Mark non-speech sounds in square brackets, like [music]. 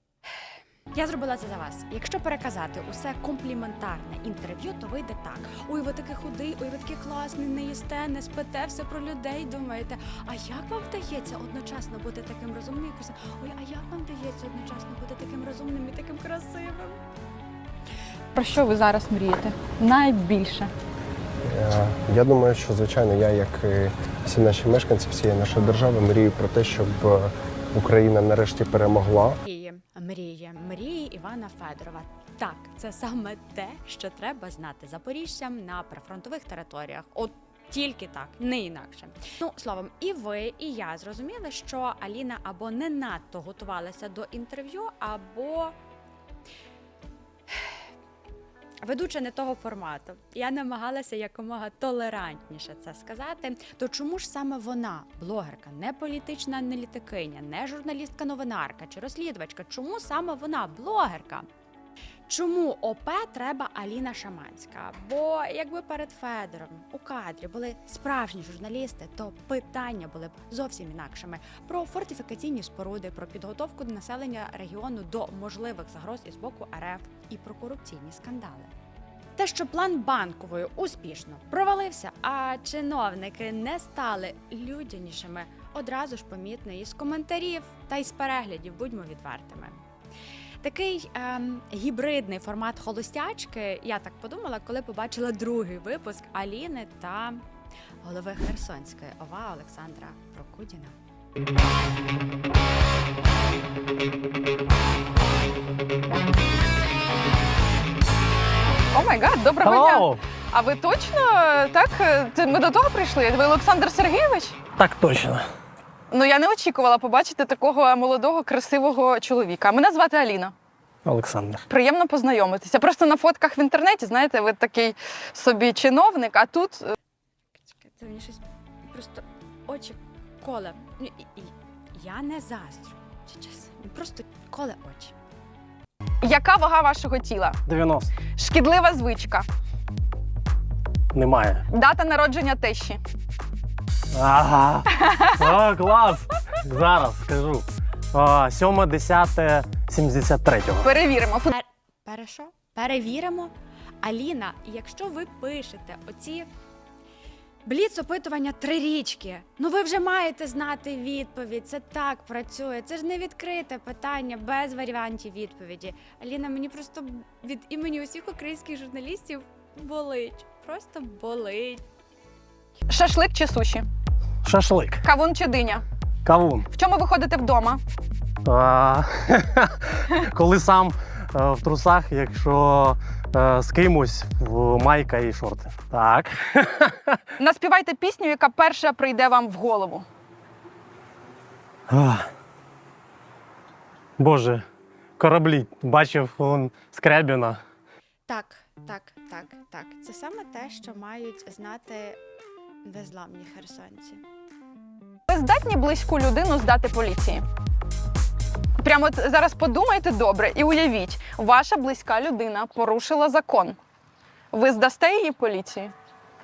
Я зробила це за вас. Якщо переказати усе компліментарне інтерв'ю, то вийде так: ой, ви такий худий, ой, ви такий класний, не їсте, не спите, все про людей думаєте. А як вам вдається одночасно бути таким розумним? і красивим? Ой, а як вам вдається одночасно бути таким розумним і таким красивим? Про що ви зараз мрієте? Найбільше. Е, Я думаю, що звичайно я, як і всі наші мешканці, всієї нашої держави, мрію про те, щоб е, Україна нарешті перемогла. Мрії, мрії, мрії Івана Федорова. Так, це саме те, що треба знати запоріжцям на прифронтових територіях. От тільки так, не інакше. Ну словом, і ви, і я зрозуміли, що Аліна або не надто готувалася до інтерв'ю, або ведуча не того формату. Я намагалася якомога толерантніше це сказати. То чому ж саме вона, блогерка, не політична аналітикиня, не журналістка-новинарка чи розслідувачка? Чому саме вона блогерка? Чому ОП треба Аліна Шаманська? Бо якби перед Федором у кадрі були справжні журналісти, то питання були б зовсім інакшими про фортифікаційні споруди, про підготовку населення регіону до можливих загроз із боку РФ і про корупційні скандали. Те, що план банкової успішно провалився, а чиновники не стали людянішими, одразу ж помітно із коментарів та із переглядів, будьмо відвертими. Такий ем, гібридний формат холостячки, я так подумала, коли побачила другий випуск Аліни та голови Херсонської ОВА Олександра Прокудіна. О май гад, доброго дня! Hello! А ви точно е, так? це Ми до того прийшли? Ви Олександр Сергійович? Так точно. Ну я не очікувала побачити такого молодого, красивого чоловіка. Мене звати Аліна. Олександр. Приємно познайомитися. Просто на фотках в інтернеті, знаєте, ви такий собі чиновник, а тут е, Це мені щось просто очі коле. Ну, Я не заздрю. Просто коле очі. яка вага вашого тіла? 90. Шкідлива звичка, Немає. дата народження тещі. Ага. О, клас! Зараз скажу. О, 7, 10, 73. Перевіримо. Пер... Пере? Перевіримо. Аліна, якщо ви пишете оці бліц опитування три річки, ну ви вже маєте знати відповідь. Це так працює. Це ж не відкрите питання без варіантів відповіді. Аліна, мені просто від імені усіх українських журналістів болить. Просто болить. Шашлик чи суші? Шашлик. Кавун чи диня? Кавун. В чому ви ходите вдома? А, [laughs] коли сам е, в трусах, якщо е, з кимось в майка і шорти. Так. [laughs] Наспівайте пісню, яка перша прийде вам в голову. Боже, кораблі. Бачив он Скрябіна. Так, так, так, так. Це саме те, що мають знати безламні херсонці. Ви здатні близьку людину здати поліції? Прямо от зараз подумайте добре і уявіть, ваша близька людина порушила закон. Ви здасте її поліції?